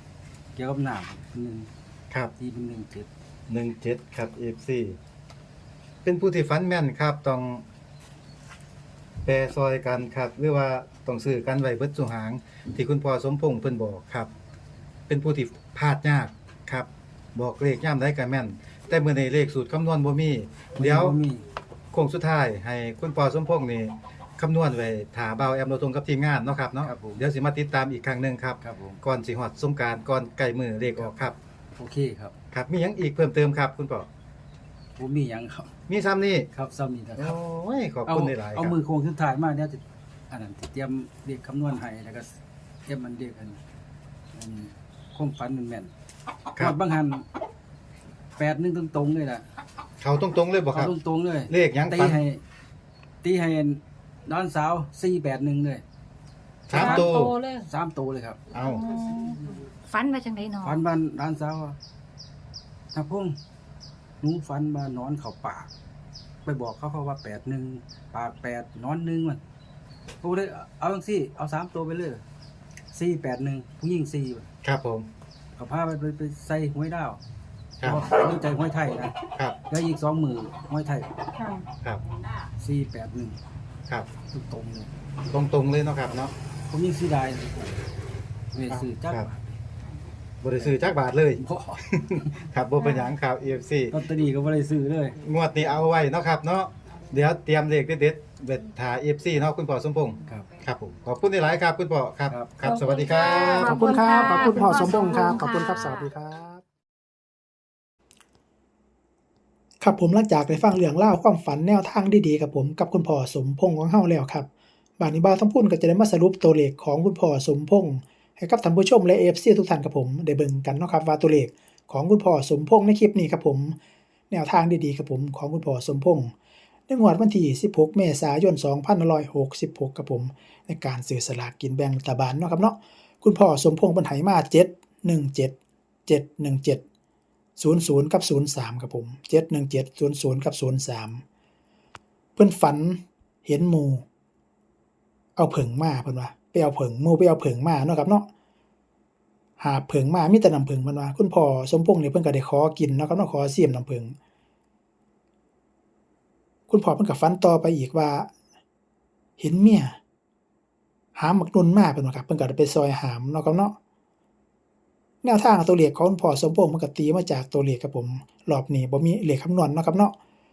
เกี่ยวกับน้ำหนึ่งครับตีเป็นหนึ่งเจ็ดหนึ่งเจ็ดครับเอฟซีเป็นผู้ที่ฟันแม่นครับต้อง แปรซอยกันครับ หรือว่าต้องซื้อกันไว้เบิดสุหาง ที่คุณพ่อสมพงษ์เพิ่นบอกครับ เป็นผู้ที่พลาดยากครับ บอกเลขย่ามได้ก็แม่น แต่เมื่อในเลขสูตรคำนวณบ่มีเดี๋ยวมีโค้งสุดท้ายให้คุณพ่อสมพงษ์นี่คำนวณไว้ถาเบาแอมโนตรงกับทีมงานเนาะครับเนาะครับผม เดี๋ยวสิมาติดตามอีกครั้งหนึงครับ ครับผมก่อนสิฮอดสงกรารก่อนใกล้มือเลขออกครับ โอเคครับ ครับ มีหยังอีกเพิ่มเติมครับคุณพ่อ ผมมีอย่างครับ มีซ้ำนี่ครับซ้ำนี่นะครับ โอ้ยขอบเอาคุณหลายๆคเอารับมือโค้งสุดท้ายมาเนี่ยจะอันนั้นที่เตรียมเด็กคำนวณให้แล้วก็เตรียมมันเด็กอันอันความฝันมันแม่นครับงวดบางหันแปดหนึ่งตรงๆเลยล่ะเขาตรงๆเลยบ่คเขารับตรงๆเลยเลขหยังตีฟันให้ตีให้น้องสาวสี่แปดหนึ่งเลยสามตัวเลยสามตัวเลยครับเอาฝันมาจังไดเนาะฝันบ้านร้านสาวถ้าพุ่งห นูฝันมานอนเข่าปาก ไปบอกเขาเขาว่าแปดหนึ่งปากแปดนอนหนึ่งมันกูเลยเอาจังสี่ เอาสามตัวไปเลยสี่แปดหนึ่งผู้หญิงสี่ครับผมเขาพาไปไปไปใส่ห้วยดาวครับ นี่ใจห้วยไทยนะครับ แล้วอีกสองมือห้วยไทยค่ะครับ สี่แปดหนึ่งครับ ตรงๆเลยตรงๆเลยเนาะครับเนาะ ผมยังสีดายเวสื่อจักครับ บริซื้อจักบาทเลย บ่ครับบ่เป็นหยังครับ EFC ลอตเตอรี่ก็บ่ได้ซื้อเลย งวดนี้เอาไว้เนาะครับเนาะเดี๋ยวเตรียมเลขเด็ดๆเบ็ดถา EFC เนาะคุณพ่อสมพงษ์ครับ ครับผมขอบคุณหลายๆครับคุณพ่อครับครับ ครับ สวัสดีครับขขออบบคุคุณณคครัรับบขขออบบคุคุณณพ่พ่ออสสมมพพงงษ์ษ์คครัรับบขอบคุณครับ สวัสดีครับ ครับผมหลังจากได้ฟังเรื่องเล่าวความฝันแนวทางดีๆกับผมกับคุณพ่อสมพงษ์ของเฮาแล้วครับ บานนี้บ่าวทั้งพูนก็จะได้มาสรุปตัวเลขของคุณพ่อสมพงษ์ ให้กับท่านผู้ชมและ AFC ทุกท่านกับผมได้เบิ่งกันเนาะครับว่าตัวเลขของคุณพ่อสมพงษ์ในคลิปนี้ครับผม แนวทางดีๆกับผมของคุณพ่อสมพงษ์ในงวดวันที่ 16 เมษายน 2566กับผม ในการซื้อสลากกินแบ่งรัฐบาลเนาะครับเนาะคุณพ่อสมพงษ์บรรไหมา 717 717 00กับ03ครับผม 717 00กับ03 เพิ่อนฝันเห็นหมูเอาเผิงมาเพิ่อนว่า ไปเอาเผิงมูไปเอาเผิงมาเนาะครับเนาะหาเผิงมามีแต่น้ำเผิงเพิ่นว่าคุณพ่อสมพงษ์นี่เพิ่นก็ได้ขอกินเนาะครับเนาะขอเสียมน้ำเผิงคุณพ่อเพิ่นก็ฝันต่อไปอีกว่า เห็นเมียหามหมักนุนมาเพิ่นว่าครับเพิ่นก็ได้ไปซอยหามเนาะครับเนาะแนวทางตัวเลขของคุณพ่อสมพงษ์มันก็ตีมาจากตัวเลขครับผมรอบนี้บ่มีเลขคำนวณเนาะครับเนาะ